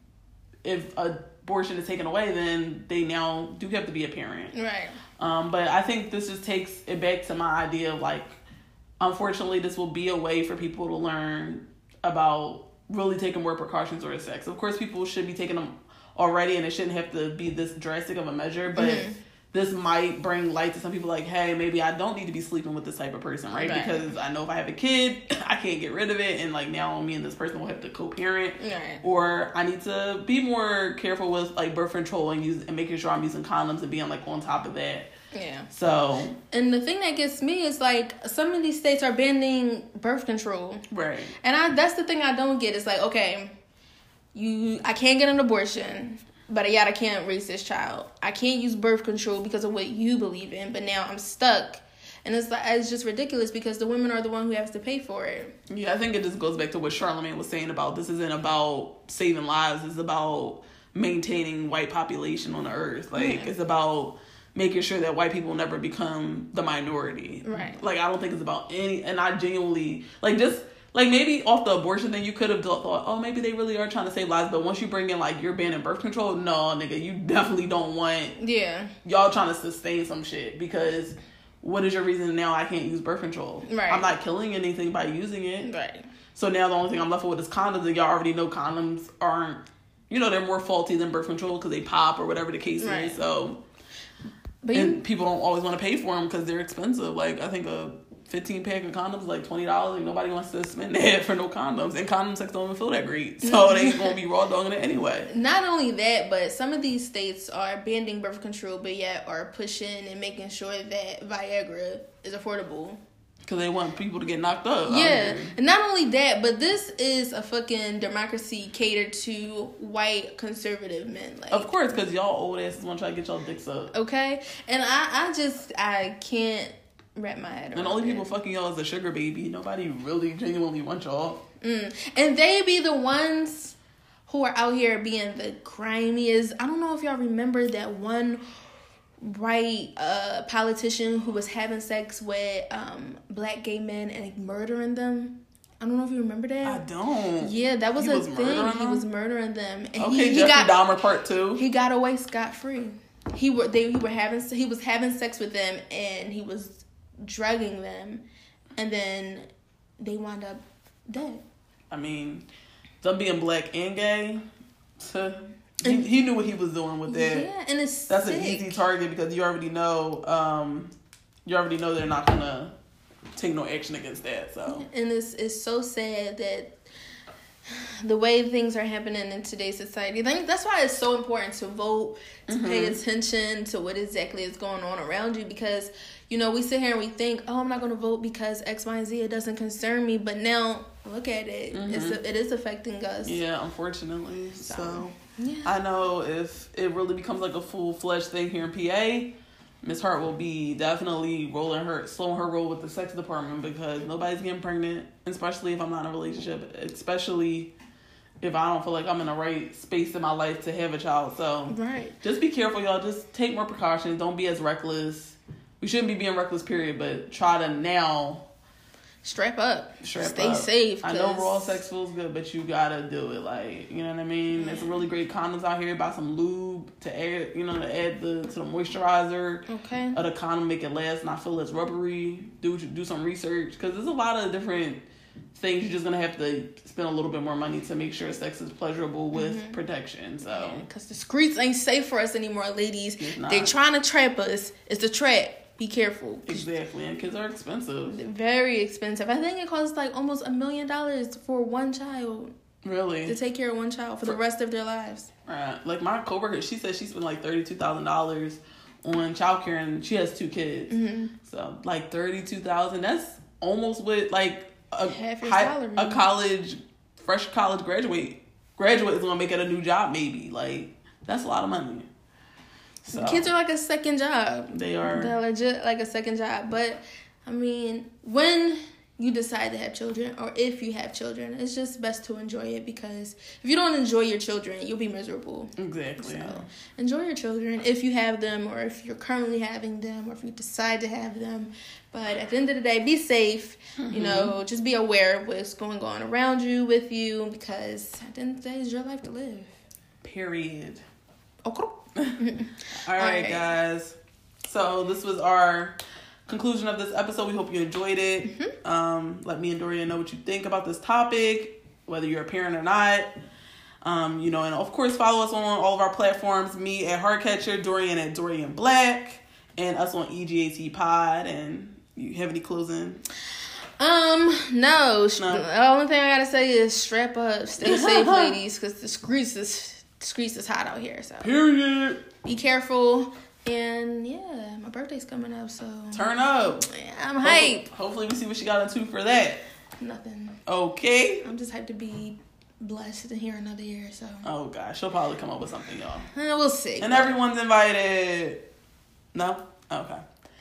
if abortion is taken away then they now do have to be a parent. Right. Um but I think this just takes it back to my idea of like unfortunately this will be a way for people to learn about really taking more precautions or sex. Of course people should be taking them already, and it shouldn't have to be this drastic of a measure. But mm-hmm. this might bring light to some people, like, hey, maybe I don't need to be sleeping with this type of person, right? right. Because I know if I have a kid, I can't get rid of it, and like now me and this person will have to co-parent, right. or I need to be more careful with like birth control and use and making sure I'm using condoms and being like on top of that. Yeah. So. And the thing that gets me is like some of these states are banning birth control. Right. And I that's the thing I don't get. It's like okay you I can't get an abortion, but yet I can't raise this child. I can't use birth control because of what you believe in, but now I'm stuck. And it's like it's just ridiculous because the women are the one who has to pay for it. Yeah, I think it just goes back to what Charlamagne was saying about this isn't about saving lives, it's about maintaining white population on the earth. Like yeah. it's about making sure that white people never become the minority. Right. Like I don't think it's about any and I genuinely like just like maybe off the abortion thing, you could have thought, oh, maybe they really are trying to save lives. But once you bring in like you're banning birth control, no, nigga, you definitely don't want. Yeah. Y'all trying to sustain some shit because what is your reason now? I can't use birth control. Right. I'm not killing anything by using it. Right. So now the only thing I'm left with is condoms, and y'all already know condoms aren't. You know they're more faulty than birth control because they pop or whatever the case right. is. So. But and you, people don't always want to pay for them because they're expensive. Like I think a 15 pack of condoms like $20 like nobody wants to spend that for no condoms and condom sex don't even feel that great so they ain't gonna be raw dogging it anyway not only that but some of these states are banning birth control but yet are pushing and making sure that viagra is affordable because they want people to get knocked up. Yeah, and not only that, but this is a fucking democracy catered to white conservative men. Like, of course, because y'all old asses want to try to get y'all dicks up. Okay, and I, I just, I can't wrap my head around. And only people fucking y'all is a sugar baby. Nobody really genuinely wants y'all. Mm. And they be the ones who are out here being the grimiest. I don't know if y'all remember that one white uh, politician who was having sex with um, black gay men and like, murdering them. I don't know if you remember that. I don't. Yeah, that was he a was thing. He was murdering them. And okay, he, he Jeffrey got, Dahmer part two. He got away scot free. He were they he were having he was having sex with them and he was drugging them, and then they wind up dead. I mean, them being black and gay, to, he, he knew what he was doing with that. Yeah, and it's that's sick. an easy target because you already know, um, you already know they're not gonna take no action against that. So, and it's it's so sad that the way things are happening in today's society. I think that's why it's so important to vote, to mm-hmm. pay attention to what exactly is going on around you because you know, we sit here and we think, oh, I'm not going to vote because X, Y, and Z. It doesn't concern me. But now, look at it. Mm-hmm. It's it is affecting us. Yeah, unfortunately. So, so yeah. I know if it really becomes like a full fledged thing here in PA, Miss Hart will be definitely rolling her, slowing her roll with the sex department because nobody's getting pregnant, especially if I'm not in a relationship, especially if I don't feel like I'm in the right space in my life to have a child. So, right. just be careful, y'all. Just take more precautions. Don't be as reckless we shouldn't be being reckless, period. But try to now strap up, strap stay up. safe. I know raw sex feels good, but you gotta do it. Like you know what I mean. There's really great condoms out here. Buy some lube to add, you know, to add the to the moisturizer. Okay. Of the condom, make it last, not feel as rubbery. Do do some research because there's a lot of different things you're just gonna have to spend a little bit more money to make sure sex is pleasurable with mm-hmm. protection. So, because yeah, the streets ain't safe for us anymore, ladies. They trying to trap us. It's a trap be careful. Exactly, and kids are expensive. Very expensive. I think it costs like almost a million dollars for one child. Really? To take care of one child for, for the rest of their lives. Right. Like my coworker, she said she spent like thirty two thousand dollars on childcare, and she has two kids. Mm-hmm. So like thirty two thousand. That's almost what like a high, a college fresh college graduate graduate is gonna make at a new job. Maybe like that's a lot of money. So, Kids are like a second job. They are. They're legit like a second job. But I mean, when you decide to have children, or if you have children, it's just best to enjoy it because if you don't enjoy your children, you'll be miserable. Exactly. So enjoy your children if you have them, or if you're currently having them, or if you decide to have them. But at the end of the day, be safe. Mm-hmm. You know, just be aware of what's going on around you, with you, because at the end of the day, it's your life to live. Period. Okay. All right, All right, guys. So this was our conclusion of this episode. We hope you enjoyed it. Mm-hmm. Um, let me and Dorian know what you think about this topic, whether you're a parent or not. Um, you know, and of course, follow us on all of our platforms. Me at Heartcatcher, Dorian at Dorian Black, and us on EGAT Pod. And you have any closing? Um, no. No. The only thing I gotta say is strap up, stay safe, ladies, because the streets is streets is hot out here. So Period. be careful. And yeah, my birthday's coming up, so Turn up. yeah, I'm hyped. Hopefully, we see what she got into for that. Nothing. Okay. I'm just hyped to be blessed to hear another year. So Oh gosh, she'll probably come up with something, y'all. Eh, we'll see. And everyone's invited. No? Okay.